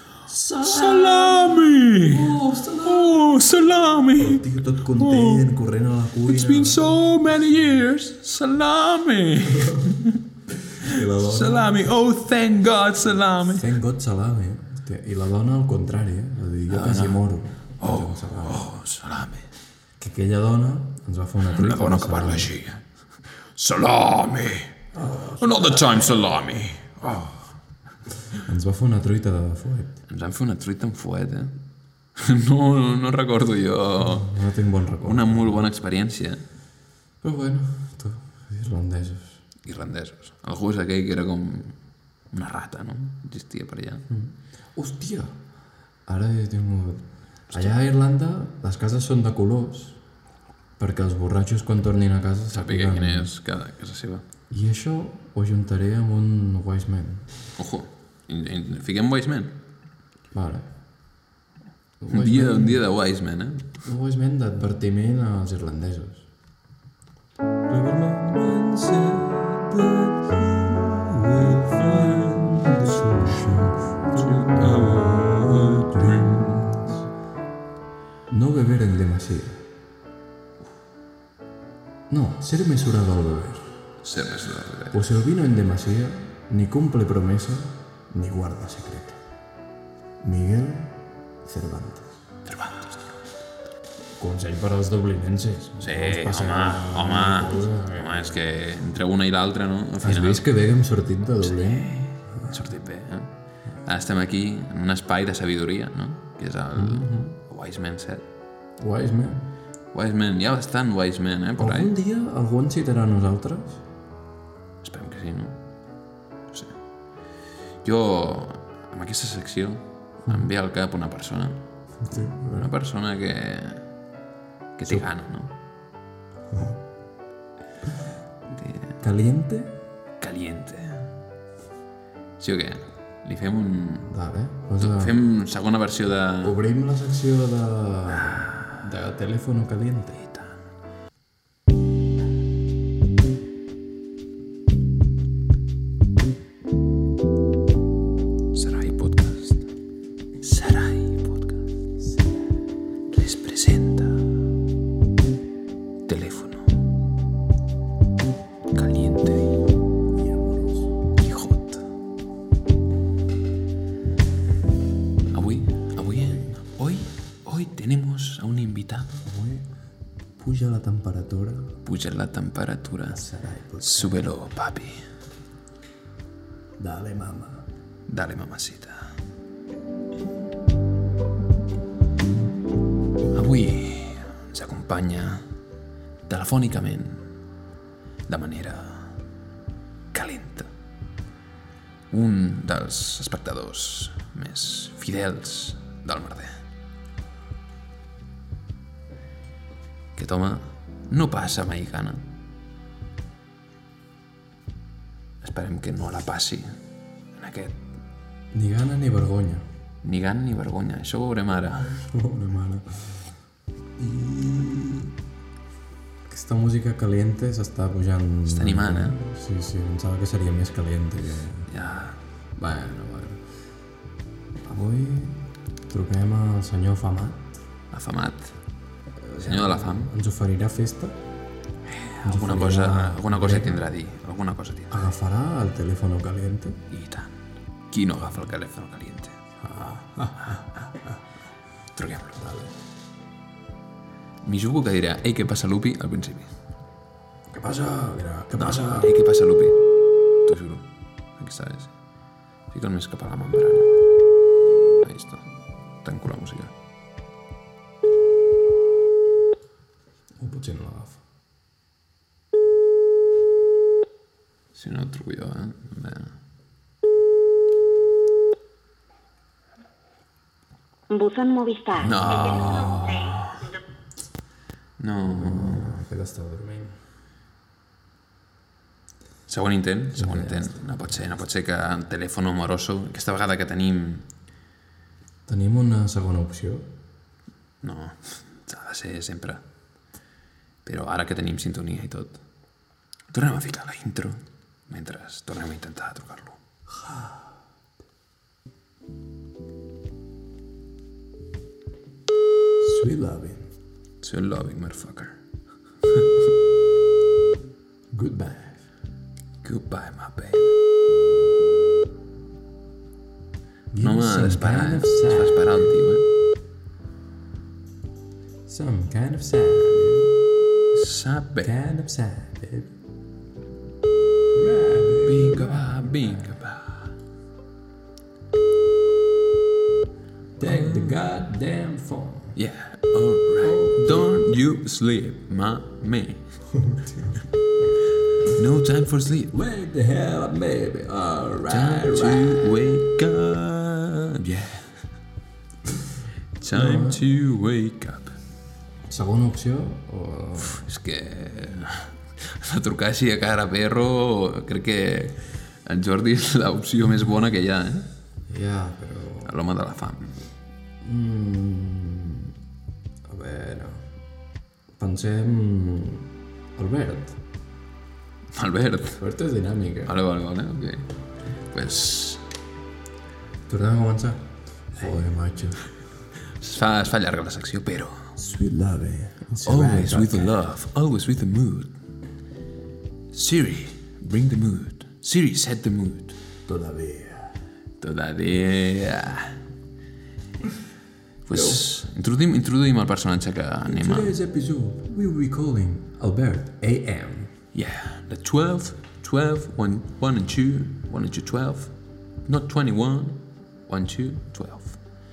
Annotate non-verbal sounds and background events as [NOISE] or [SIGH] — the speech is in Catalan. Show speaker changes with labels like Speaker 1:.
Speaker 1: Salami! Oh, salami!
Speaker 2: Oh, salami!
Speaker 1: Tio, tot content, corrent a la cuina.
Speaker 2: so many years! Salami!
Speaker 1: I la dona...
Speaker 2: Salami! Oh, thank God, salami!
Speaker 1: Thank God salami. Hòstia, I la dona al contrari, eh? Va dir, jo quasi moro. Oh,
Speaker 2: Oh, salame.
Speaker 1: Que aquella dona ens va fer una truita.
Speaker 2: La dona
Speaker 1: de
Speaker 2: que
Speaker 1: salami.
Speaker 2: parla així. Salami. Oh. Another time, salami. Oh.
Speaker 1: Ens va fer una truita de fuet.
Speaker 2: Ens van fer una truita amb fuet, eh? [LAUGHS] No, no, no recordo jo
Speaker 1: No tinc bon record.
Speaker 2: una molt bona experiència.
Speaker 1: Però bueno, tu, irlandesos.
Speaker 2: Irlandesos. Algú és aquell que era com una rata, no? Existia per allà.
Speaker 1: Hòstia! Ara he tingut... Allà a Irlanda les cases són de colors perquè els borratxos quan tornin a casa
Speaker 2: Sàpiga
Speaker 1: sàpiguen.
Speaker 2: quina és cada casa seva.
Speaker 1: I això ho ajuntaré amb un wise man.
Speaker 2: Ojo, in- in- fiquem Wiseman.
Speaker 1: Vale.
Speaker 2: Un dia, un dia de Wiseman, eh?
Speaker 1: Un wise man d'advertiment als irlandesos. Riverman said that he will find the solution to our dreams. No beber en demasía. No, ser mesurado al beber.
Speaker 2: Ser més de res.
Speaker 1: Pues el vino en demasía ni cumple promesa ni guarda secreto. Miguel Cervantes.
Speaker 2: Cervantes.
Speaker 1: Consell per als dublinenses.
Speaker 2: Sí,
Speaker 1: No us
Speaker 2: home,
Speaker 1: passeu
Speaker 2: home,
Speaker 1: una cosa.
Speaker 2: home, és que entre una i l'altra, no? Al
Speaker 1: Has
Speaker 2: final,
Speaker 1: vist que bé que hem sortit de Dublín?
Speaker 2: ha sortit bé, eh? Ara estem aquí en un espai de sabidoria, no? Que és el
Speaker 1: Mm-hmm.
Speaker 2: Wiseman set.
Speaker 1: Guais, man.
Speaker 2: Wiseman, hi ha bastant Wiseman, eh? Por ahí.
Speaker 1: Algun dia algú ens citarà a nosaltres?
Speaker 2: Esperem que sí, no? No sé. Jo, amb aquesta secció, em
Speaker 1: Mm.
Speaker 2: ve al cap una persona.
Speaker 1: Sí.
Speaker 2: Una persona que... que té gana, no?
Speaker 1: Caliente?
Speaker 2: Caliente. Sí o què? Li fem un...
Speaker 1: Vale. Posa...
Speaker 2: Fem segona versió de...
Speaker 1: Obrim la secció de...
Speaker 2: Ah.
Speaker 1: de telèfono caliente.
Speaker 2: Sarai Podcast. Sarai Podcast. Les presenta Teléfono Caliente y Amoroso y Hot. Avui, avui, eh? hoy, hoy tenemos a un invitado.
Speaker 1: Avui puja la temperatura.
Speaker 2: Puja la temperatura.
Speaker 1: Serà pues.
Speaker 2: Súbelo, papi.
Speaker 1: Dale, mama.
Speaker 2: Dale, mamacita. Avui ens acompanya telefònicament de manera calenta un dels espectadors més fidels del merder. Aquest home no passa mai gana. Esperem que no la passi en aquest
Speaker 1: Ni gana ni vergonya.
Speaker 2: Ni gana ni vergonya, això ho veurem ara.
Speaker 1: Pobre mare. I... Aquesta música caliente s'està pujant... Està
Speaker 2: animant, eh?
Speaker 1: Sí, sí, pensava que seria més caliente. Que...
Speaker 2: Ja...
Speaker 1: Bueno, bueno. Avui truquem al senyor Famat.
Speaker 2: afamat. El senyor de la fam.
Speaker 1: Ens oferirà festa.
Speaker 2: Alguna cosa, alguna cosa tindrà a dir, alguna cosa tindrà.
Speaker 1: Agafarà el telèfon caliente.
Speaker 2: I tant. Qui no agafa el telèfon caliente? Truquem-lo. Vale. M'hi jugo que dirà, ei, què passa, Lupi, al principi. Ah,
Speaker 1: Què passa? Mira, què passa?
Speaker 2: Ei, què passa, Lupi? T'ho juro. Aquí sabes. Fica'l més cap a la membrana. Ahí està. Tanco la música.
Speaker 1: O Oh, potser no l'agafa.
Speaker 2: Si no, truco jo, eh? Bé.
Speaker 3: Buzón Movistar.
Speaker 2: No. No.
Speaker 1: Aquest està dormint.
Speaker 2: Segon intent, segon intent. No pot ser, no pot ser que el telèfon amoroso, aquesta vegada que tenim...
Speaker 1: Tenim una segona opció.
Speaker 2: No, ha de ser sempre. Però ara que tenim sintonia i tot, tornem a ficar la intro mentre tornem a intentar trucar-lo.
Speaker 1: Sweet loving.
Speaker 2: Soy un loving, motherfucker.
Speaker 1: Goodbye.
Speaker 2: Goodbye, my babe. No m'ha
Speaker 1: some
Speaker 2: d'esperar,
Speaker 1: kind
Speaker 2: eh?
Speaker 1: of
Speaker 2: Es fa
Speaker 1: sound.
Speaker 2: esperar el tio, eh?
Speaker 1: Some kind of sound, baby.
Speaker 2: Sap bé.
Speaker 1: Kind of sound, baby.
Speaker 2: Vinga, va, vinga, va.
Speaker 1: Take the goddamn phone.
Speaker 2: Yeah, alright. Don't you sleep, my man. No time for sleep.
Speaker 1: Wake the hell up, baby. Alright,
Speaker 2: Time
Speaker 1: right.
Speaker 2: to wake up. Yeah. Time to wake up.
Speaker 1: Segona opció o...
Speaker 2: És que [LAUGHS] la trucar així a cara a perro crec que en Jordi és l'opció més bona que hi ha, eh?
Speaker 1: Ja, però...
Speaker 2: L'home de la fam.
Speaker 1: Mm, a veure... Pensem... Albert.
Speaker 2: Albert.
Speaker 1: Albert és dinàmica.
Speaker 2: Vale, vale, vale, ok. Pues
Speaker 1: Tornem a començar? Joder, macho.
Speaker 2: es fa, es fa llarga la secció, però...
Speaker 1: Sweet love, eh?
Speaker 2: Always with the love, always with the mood. Siri, bring the mood. Siri, set the mood.
Speaker 1: Todavía.
Speaker 2: Todavía. Pues introduïm, introduïm el personatge que anem a...
Speaker 1: Today's episode, we will be calling Albert A.M.
Speaker 2: Yeah, the 12, 12, 1, 1 and 2, 1 and 2, 12. Not 21, 1, 2, 12.